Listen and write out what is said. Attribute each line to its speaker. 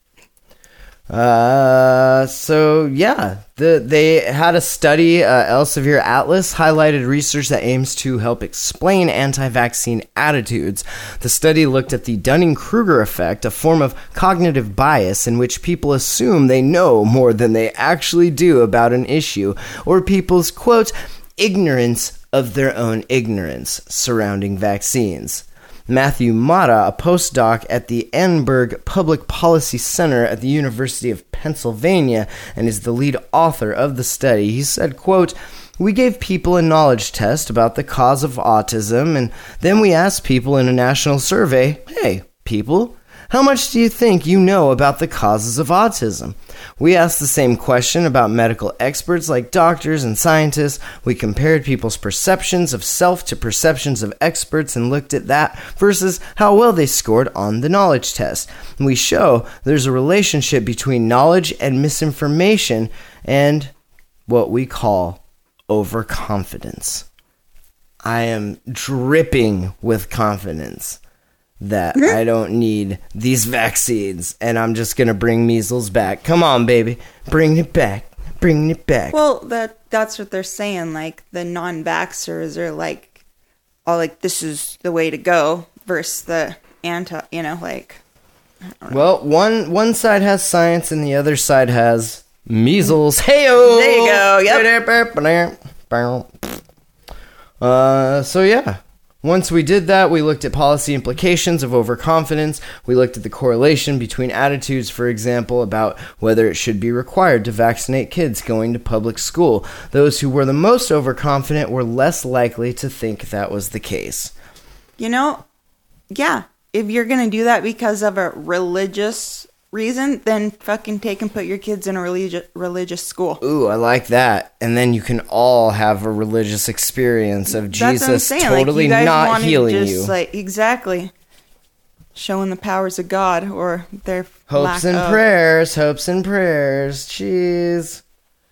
Speaker 1: Uh, so yeah, the they had a study. Uh, Elsevier Atlas highlighted research that aims to help explain anti-vaccine attitudes. The study looked at the Dunning-Kruger effect, a form of cognitive bias in which people assume they know more than they actually do about an issue, or people's quote ignorance of their own ignorance surrounding vaccines. Matthew Motta, a postdoc at the Annenberg Public Policy Center at the University of Pennsylvania and is the lead author of the study. He said, quote, we gave people a knowledge test about the cause of autism, and then we asked people in a national survey, hey, people, how much do you think you know about the causes of autism? We asked the same question about medical experts like doctors and scientists. We compared people's perceptions of self to perceptions of experts and looked at that versus how well they scored on the knowledge test. We show there's a relationship between knowledge and misinformation and what we call overconfidence. I am dripping with confidence that I don't need these vaccines and I'm just going to bring measles back. Come on, baby. Bring it back. Bring it back.
Speaker 2: well, that that's what they're saying. Like the non-vaxxers are like, all like this is the way to go versus the anti. You know, like
Speaker 1: Well, one one side has science and the other side has measles. Heyo.
Speaker 2: There you go,
Speaker 1: Yep. Uh, so yeah. Once we did that, we looked at policy implications of overconfidence. We looked at the correlation between attitudes, for example, about whether it should be required to vaccinate kids going to public school. Those who were the most overconfident were less likely to think that was the case.
Speaker 2: you know, yeah. If you're gonna do that because of a religious reason, then fucking take and put your kids in a religious religious school.
Speaker 1: Ooh, I like that. And then you can all have a religious experience of
Speaker 2: That's what I'm
Speaker 1: Jesus totally
Speaker 2: like, you guys
Speaker 1: not healing
Speaker 2: just,
Speaker 1: you.
Speaker 2: Like exactly, showing the powers of God or their
Speaker 1: hopes and
Speaker 2: of.
Speaker 1: prayers, hopes and prayers. Jeez.